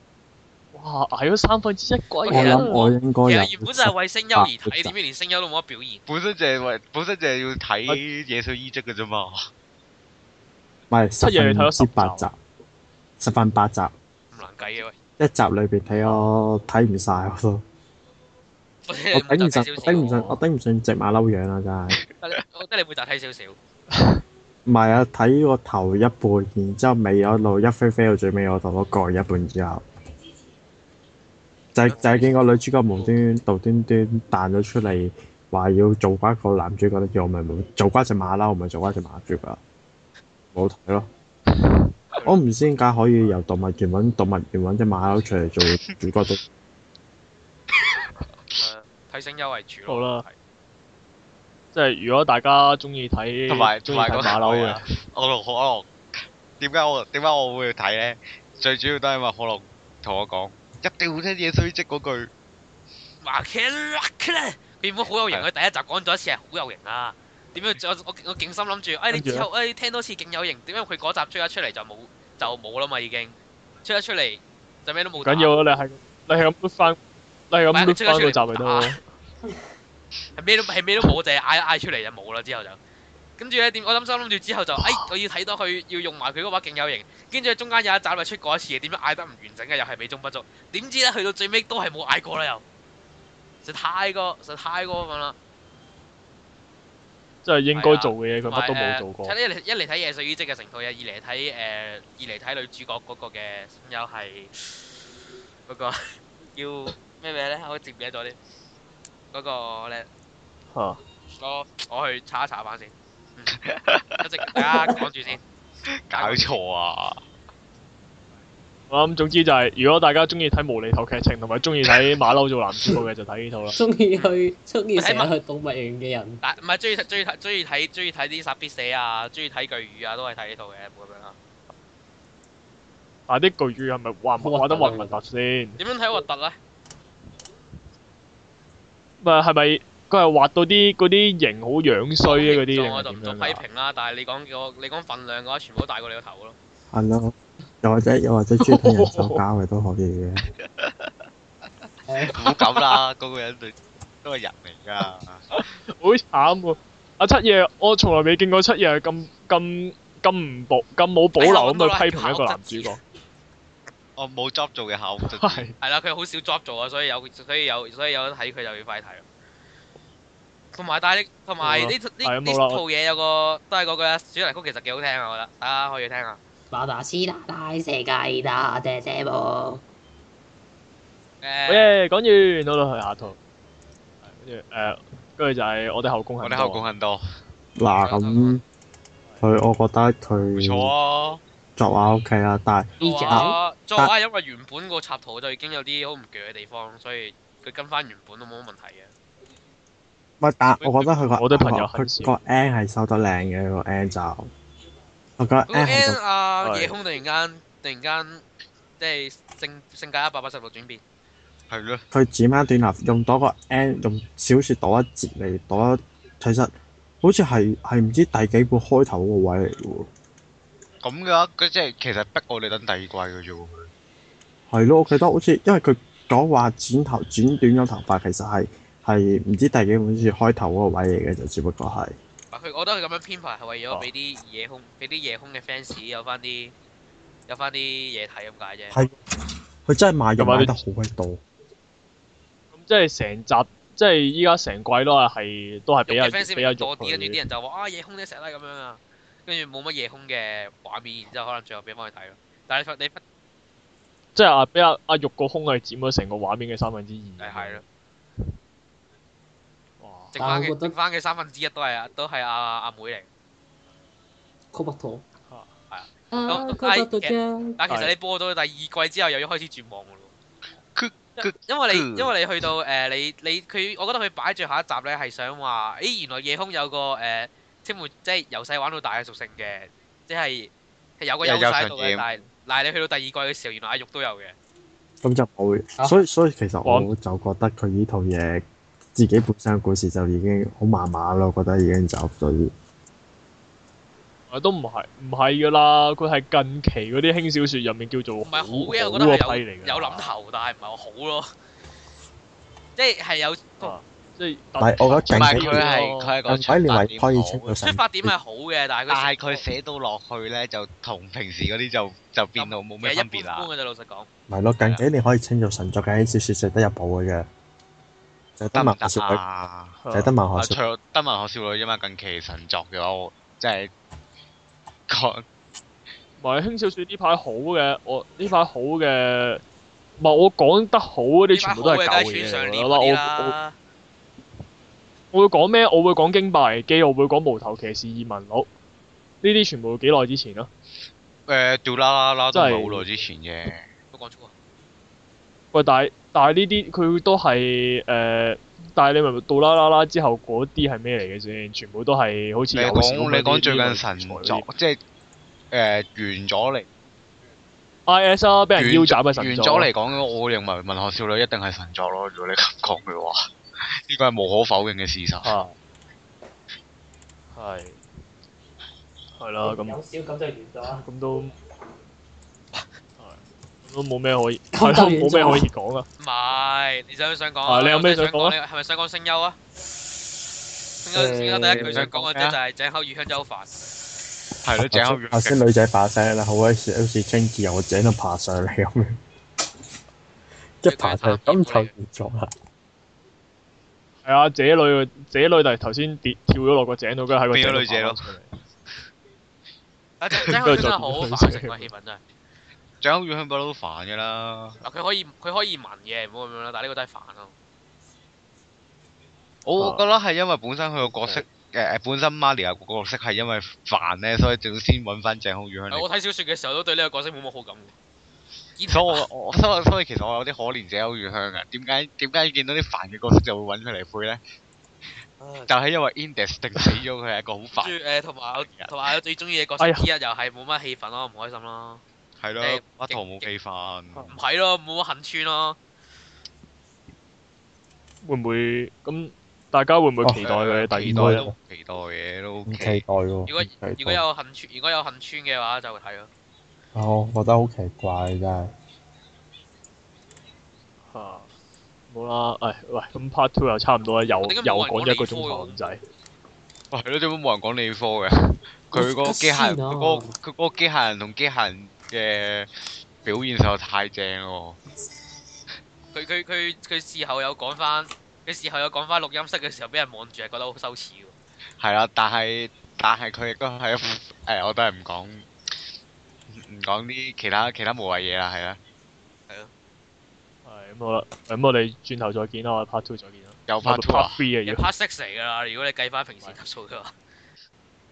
哇！捱咗三分之一啊個我其實人諗我應該其有實原本就係為聲優而十八集睇，點知連聲優都冇乜表現。本身就係為，本身就係要睇野獸衣職嘅啫嘛。唔係七十夜你睇分咗十之八集集，十分八集，唔難計嘅啊喂，一集裏邊睇我睇唔晒我都，我我頂唔順，睇我頂唔順，我頂唔順只馬騮樣啦真係。我覺得你每集睇少少，唔係啊，睇個頭一半，然之後尾有一路一飛飛到最尾，我就攞過一半之後，就係就係見個女主角無端端無端端彈咗出嚟，話要做瓜個男主角，跟住我咪冇做瓜只馬騮，我咪做瓜只馬主角，冇睇 咯。我唔知點解可以由動物園揾動物園揾只馬騮出嚟做主角都誒啊睇聲優為主咯。好啦即係如果大家中意睇，同埋中同意埋睇嗰馬騮嘅，我同可樂點解我點解我會睇咧？最主要都係因為可樂同我講，一定要聽野獸衣職嗰句。麻茄佢原本好有型，佢第一集講咗一次係好有型啊。點樣我我我勁心諗住，哎你跟住呢之後哎聽多次勁有型，點解佢嗰集追咗出嚟就冇就冇啦嘛已經，追咗出嚟就咩都冇唔打。緊要啦，你係你係咁 look 翻，你係唔係咁佢 look 追咗翻出個嚟啊集咪得咯。係咩都係咩都冇，就係嗌嗌出嚟就冇啦。之後就跟住咧點，我諗心諗住之後就，哎我要睇到佢要用埋佢嗰把勁有型。跟住中間有一集咪出過一次，點樣嗌得唔完整嘅，又係美中不足。點知咧去到最尾都係冇嗌過啦又，實太過實太過咁啦。即係應該做嘅嘢，佢同埋乜都冇誒做過。睇一嚟一嚟睇野獸衣職嘅成套嘢，二嚟睇誒二嚟睇女主角嗰個嘅聲優係嗰個 叫咩名咧？我接唔記得咗添。嗰個咧，嚇我我去查一查 翻先。嗯一直大家講住先。搞錯啊！我諗總之就係，如果大家中意睇無厘頭劇情，同埋中意睇馬騮做男主角嘅，就睇呢套啦。 中意去中意成日去動物園嘅人，但唔係中意睇中意睇中意睇中意睇啲殺必死啊，中意睇巨魚啊，都係睇呢套嘅咁樣啦。但係啲巨魚係咪畫唔畫得核唔核突先？點樣睇核突咧？咪係咪佢係畫到啲嗰啲型好樣衰嘅嗰啲我就定唔係做點批樣啊？評啦，但係你講個你講份量嘅話，全部都大過你個頭咯。係咯，又或者又或者中意睇人手交嘅都可以嘅。誒唔好咁啦，嗰個人對都係人嚟噶。好慘喎！阿七夜，我從來未見過七夜係咁咁咁唔保咁冇保留咁去批評一個男主角。我冇 job 做嘅下，我就係係啦，佢好少 job 做啊，所以有所以有所以有得睇佢就要快睇啦。同埋但係你同埋呢呢係啊呢冇啦我套嘢有個都係嗰句啦，主題曲其實幾好聽啊，我覺得大家可以聽下。 馬達斯達拉世界大姐姐喎，好嘢，講完誒，到到去下套。跟住誒，跟住就係我哋後宮啊我係哋後宮很多，嗱啊咁，佢我覺得唔佢錯啊！作畫 OK 啦，但係作畫作但畫因為原本個插圖就已經有啲好唔鋸嘅地方，所以佢跟翻原本都冇乜問題嘅。唔係但我覺得佢個我啲朋友佢很少佢個 N 係收得靚嘅個 N 就，我覺得嗰個 N 係 N 個啊，係夜空突然間突然間即係性性格一百八十度轉變，係咯，佢剪翻短頭，用多個 N 用小説多一節嚟多，其實好似係係唔知第幾本開頭嗰個位嚟嘅喎。咁嘅話，佢即係其實逼我哋等第二季嘅啫喎。係咯，我記得好似因為佢講話剪頭剪短咗頭髮，其實係係唔知第幾本好似開頭嗰個位嚟嘅，就只不過係嗱啊佢我覺得佢咁樣編排係為啊咗俾啲夜空，俾啲夜空嘅 fans 有翻啲有翻啲嘢睇咁解啫。係佢真係賣同肉埋佢賣得好喺度，咁即係成集，即係依家成季都係係都係啊俾用阿嘅 fans 俾阿玉咪多啲，跟住啲佢。人就話啊夜空呢成日都係咁樣啊，跟住冇乜夜空嘅啊畫面，然之後可能最後俾翻佢睇咯。但係你你不即係阿俾阿阿玉個胸係佔咗成個畫面嘅三分之嗯二。係係咯，咯。剩但我翻覺嘅得剩翻嘅三分之一都係啊都係阿阿妹嚟。科北陀啊係啊啊，咁科北陀啫，但其實係你播到第二季之後，又要開始絕望噶咯。佢佢因為你嗯因為你去到誒、呃你你佢，我覺得佢擺住下一集咧係想話，咦原來夜空有個誒、呃即係即係由細玩到大嘅屬性嘅，即係係有個優勢喺度有有強嘅，但係但係你去到第二季嘅時候，原來阿玉都有嘅。咁就冇啊嘅。所以所以其實講我就覺得佢呢套嘢自己本身嘅故事就已經好麻麻咯，我覺得已經走咗。啊都唔係唔係噶啦，佢係近期嗰啲輕小說入面叫做唔係好嘅嘅，我覺得啊批係有嚟㗎有諗，頭，但係唔係好咯。 即係係有啊即係但係我唔覺得係勁佢哦係佢係個近幾年出發嚟可以出點好到成出，發點啊係好嘅，但係但係佢佢寫到落去咧，就同平時嗰啲就就變到冇咩分其實一別般啊般啦。嘅啫，老實講。咪咯，近幾年可以稱做神作嘅小説就得一部嘅啫，就得得唔文得學少女，啊？就得文啊，學除少咗得文學少女啫嘛，近期神作嘅話，我即係講唔係輕小說呢排好嘅，我呢排好嘅，唔係我講得好嗰啲全部都係呢舊班好嘅梗嘢係村上嚟年㗎嗰啲啦。我我啦。我會講咩？我會講《驚爆危機》，我會講《無頭騎士異聞錄》，呢啲全部幾耐之前啊咯。誒掉呃啦啦啦都真唔係係好耐之前嘅。都講錯啊！喂，但係但係呢啲佢都係誒、呃但係你明唔明到啦啦啦之後嗰啲係咩嚟嘅先？全部都係好似你有講少你講嗰啲最呢類近神題材嗰啲作，即係誒、呃完咗嚟， I.S. 啊，俾完人腰斬嘅咗神完作。咗嚟講，我認為文學少女一定係神作咯。如果你咁講嘅話， 呢個係無可否認嘅事實。啊，係係啦，咁少咁就完咗啦。咁都係咁都冇咩可以，係咯，咁就完冇咗咩啦可以講啊。唔係，你想唔想講啊你有咩想講啊你係咪想講聲優啊？聲優聲優第一句想講嘅啫，就啊係井口裕香真係好煩。係啊咯，井口女。頭先語啊女仔把聲咧，好鬼似好似張智由個井度爬上嚟咁樣，一爬上嚟咁就完咗啦。係啊，姐女姐女就係頭先跌跳咗落個井度，跟住喺個井變咗度女姐咯爬返出嚟。 啊井井口裕香真係好煩，成個氣氛真係。井口語香不嬲都煩嘅啦。嗱，佢 可以佢可以文嘅，唔好咁樣啦。但係呢個都係煩啊咯。我啊覺得係因為本身佢個角色誒、誒本身 Maria 個角色係因為煩咧，所以就先揾翻井口語香嚟我睇小説嘅時候都對呢個角色冇乜好感嘅。堅所以我 我所以所以其實我有啲可憐者口語香嘅，點解點解見到啲煩嘅角色就會揾佢嚟配咧？就係因為 Index 定死咗佢係一個好跟 煩，住誒，同埋我同埋我最中意嘅角哎色呀之一又係冇乜氣氛咯，唔開心咯，係誒咯，阿唐冇氣氛，唔係咯，冇乜恨穿咯。會唔會咁？大家會唔會哦期待佢第二啊期季待代都咧？期待嘅都唔 OK 期待。喎，如果唔期待如果有恨穿，如果有恨穿嘅話就會睇咯。啊我覺得好奇怪真係。啊冇啦，唉，喂，咁 Part Two 又差唔多啦，又我點解又冇講咗一人講個你鐘頭科咁滯。喂，係咯，點解冇人講理科嘅？佢嗰個機械人，我佢唔嗰個佢嗰個機械人同機械人嘅表現實在太正咯。佢佢佢佢事後有講翻，佢事後有講翻錄音室嘅時候，俾人望住係覺得好羞恥喎。係啦，但係但係佢亦都係一副誒，我都係唔講唔唔講啲其他其他無謂嘢啦，係啦。係咁好啦，咁我哋轉頭再見啦，我哋 Part Two 再見啦。有 part Part two 啊？ Three 啊，你要 part six 嚟㗎啦，如果你計翻平時級數嘅話。